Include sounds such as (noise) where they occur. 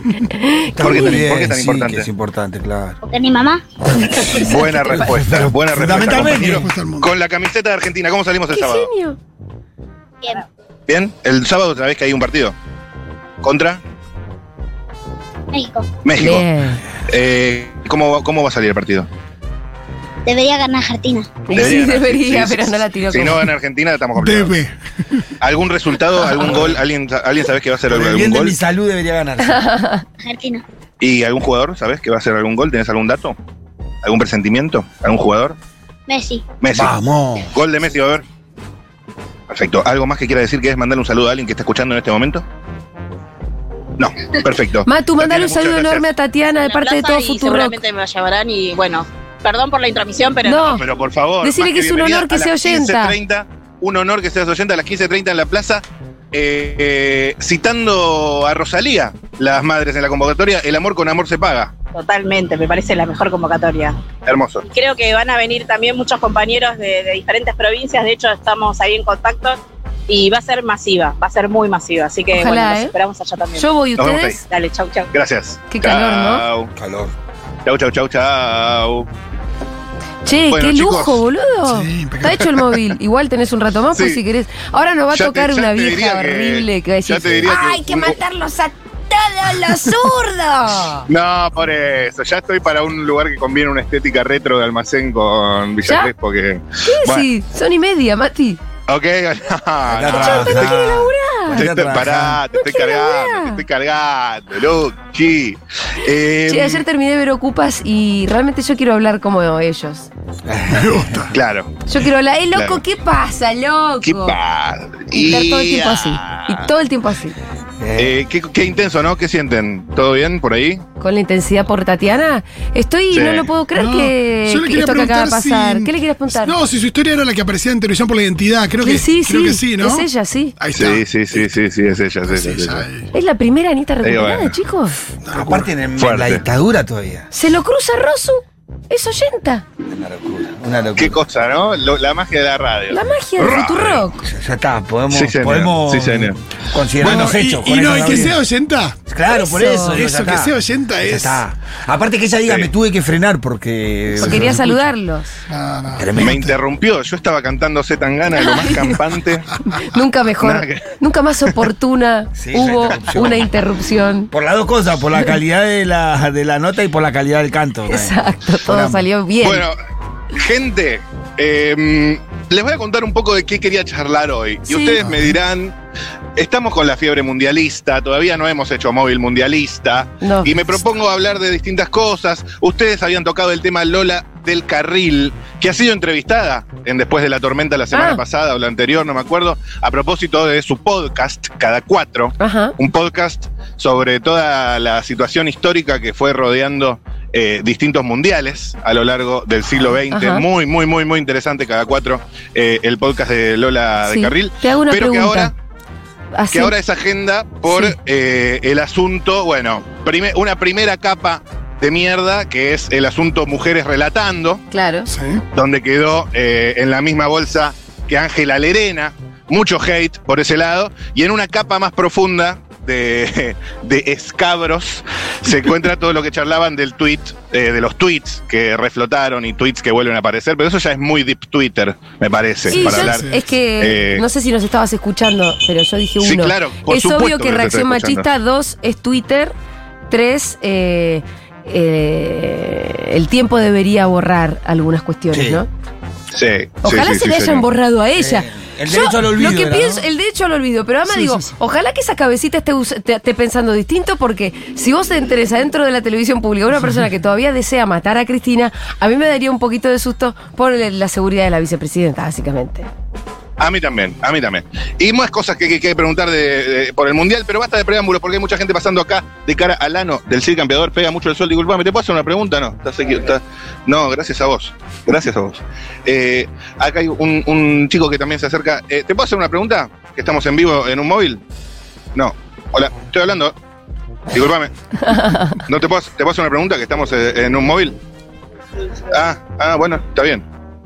Está ¿Por qué muy tan- por qué tan sí, importante? que es importante, claro. porque es mi mamá. Buena respuesta. Buena respuesta. Fundamentalmente. compañero. Con la camiseta de Argentina, ¿cómo salimos el ¡Qué sábado? genio! Bien. ¿Bien? El sábado otra vez que hay un partido. ¿Contra? México. México. Bien. Eh, ¿cómo, va- ¿Cómo va a salir el partido? Debería ganar Argentina. Sí, ganar. debería, Sí, sí, pero no la tiró Si como- no gana Argentina, estamos complicados. Debe. ¿Algún resultado, algún gol? ¿Alguien, alguien sabe que va a hacer Por el algún bien de gol? mi salud debería ganarse. (laughs) Argentina. ¿Y algún jugador, sabes que va a hacer algún gol? ¿Tenés algún dato? ¿Algún presentimiento? ¿Algún jugador? Messi. Messi. Vamos. Gol de Messi, va a ver. Perfecto. ¿Algo más que quiera decir? ¿Quieres mandar un saludo a alguien que está escuchando en este momento? No, perfecto. (laughs) Matu, mandale un Tatiana, saludo muchas enorme gracias. a Tatiana de la parte de plaza todo y Futuro. Seguramente me la llevarán y bueno, perdón por la intromisión, pero... No, Pero por favor. Decile más que es un bienvenida honor que a sea las oyenta. 15:30, un honor que seas oyenta a las 15.30 en la plaza. eh, eh, citando a Rosalía, las madres en la convocatoria, el amor con amor se paga. Totalmente, me parece la mejor convocatoria. Hermoso. Y creo que van a venir también muchos compañeros de, de diferentes provincias, de hecho estamos ahí en contacto y va a ser masiva, va a ser muy masiva, así que Ojalá, bueno, los ¿eh? esperamos allá también. yo voy, Nos vemos ¿ustedes? Dale, chau, chau. Gracias. Qué calor, ¿no? Calor. Chau, chau, chau, chau. Che, Bueno, qué lujo, chicos. boludo. Sí, Está impecable. hecho el móvil. Igual tenés un rato más, pues Sí. si querés. Ahora nos va a Ya te- tocar ya una te vieja diría que- horrible que va a ya decir, te diría que ¡Ay, que un- matarlos a todos los (laughs) zurdos! No, por eso. Ya estoy para un lugar que conviene una estética retro de almacén con Villa ¿Ya? Crespo que. ¿Qué Bueno. decís? Son y media, Mati. Ok, (laughs) no, no, Te Andá a estoy, trabajar. pará, te estoy cargando, te estoy cargando, Lucky. Eh, Che, ayer terminé de ver Ocupas y realmente yo quiero hablar como ellos. Me gusta. Claro, Yo quiero hablar. ¡Eh, loco, Claro. qué pasa, loco! qué padre. Y estar todo el tiempo así. Y Ya. todo el tiempo así. Eh, qué, qué intenso, ¿no? ¿Qué sienten? ¿Todo bien por ahí? Con la intensidad por Tatiana, estoy, Sí. no lo puedo creer No, que, yo que le quería esto que acaba de preguntar si- pasar. ¿Qué le quieres preguntar? No, si su historia era la que aparecía en televisión por la identidad, creo que sí, creo sí, que sí, ¿no? Es ella, sí. Ahí está. Sí, sí, sí, sí, sí, es ella, es ella. Sí, es ya, ella. eh, Es la primera Anita recuperada, bueno. chicos. una locura. Aparte en, el- en la Fuerte. dictadura todavía. Se lo cruza Rosu. Es oyenta. Una locura. Una locura. Qué cosa, ¿no? Lo- la magia de la radio. La magia de Futurock. Ya, ya está, podemos, Sí, señor. podemos Sí, señor. considerarnos Bueno, y- hechos. y, con no, eso y que está sea bien. oyenta. Claro, por eso. digo, ya Eso, que está. sea oyenta Ya es. está. Aparte que ella diga, Sí. me tuve que frenar porque. Porque Quería saludarlos. No, no. Tremendo. Me interrumpió, yo estaba cantando C. Tangana, (laughs) lo más campante. Nunca mejor, Nada que- nunca más oportuna Sí, la hubo interrupción. una interrupción. Por las dos cosas, por la calidad de la, de la nota y por la calidad del canto. también. Exacto, todo Hola. salió bien. Bueno, gente, eh, les voy a contar un poco de qué quería charlar hoy. Y Sí. ustedes me dirán, estamos con la fiebre mundialista, todavía no hemos hecho móvil mundialista. No. Y me propongo hablar de distintas cosas. Ustedes habían tocado el tema Lola del Carril, que ha sido entrevistada en Después de la Tormenta la semana Ah. pasada o la anterior, no me acuerdo, a propósito de su podcast, Cada Cuatro Ajá. un podcast sobre toda la situación histórica que fue rodeando eh, distintos mundiales a lo largo del siglo XX. Ajá. Muy, muy, muy, muy interesante cada cuatro eh, el podcast de Lola Sí. de Carril. Te hago una Pero que pregunta. ahora, Así. que ahora es agenda por Sí. eh, el asunto, bueno, prime- una primera capa de mierda que es el asunto Mujeres Relatando Claro. Sí. donde quedó eh, en la misma bolsa que Ángela Lerena. Mucho hate por ese lado. Y en una capa más profunda de, (laughs) de escabros se encuentra todo lo que charlaban del tweet, eh, de los tweets que reflotaron y tweets que vuelven a aparecer. Pero eso ya es muy deep Twitter, me parece, Sí, para yo- hablar. es que Eh, no sé si nos estabas escuchando, pero yo dije uno. Sí, claro, por es supuesto obvio que lo estoy Reacción escuchando. Machista, dos, es Twitter, tres, eh, eh, el tiempo debería borrar algunas cuestiones, Sí. ¿no? Sí, Ojalá sí, sí, se sí, le hayan señor. borrado a ella. Eh, el derecho Yo, al olvido Lo que era, pienso, ¿no? El derecho al olvido. Pero además Sí, digo, sí, sí. ojalá que esa cabecita esté, us- te, te pensando distinto, porque si vos te entres adentro de la televisión pública una persona que todavía desea matar a Cristina, a mí me daría un poquito de susto por el- la seguridad de la vicepresidenta, básicamente. A mí también, a mí también. Y más cosas que hay que preguntar de- de- por el Mundial, pero basta de preámbulos porque hay mucha gente pasando acá de cara al ano del Cid Campeador, pega mucho el sol. Disculpame, ¿te puedo hacer una pregunta? No, estás equi- estás- no gracias a vos. Gracias a vos. Eh, acá hay un, un chico que también se acerca. Eh, ¿Te puedo hacer una pregunta? Que estamos en vivo en un móvil. No. Hola, estoy hablando. Disculpame. ¿No te puedo, te puedo hacer una pregunta que estamos eh, en un móvil? Ah, ah, bueno, está bien.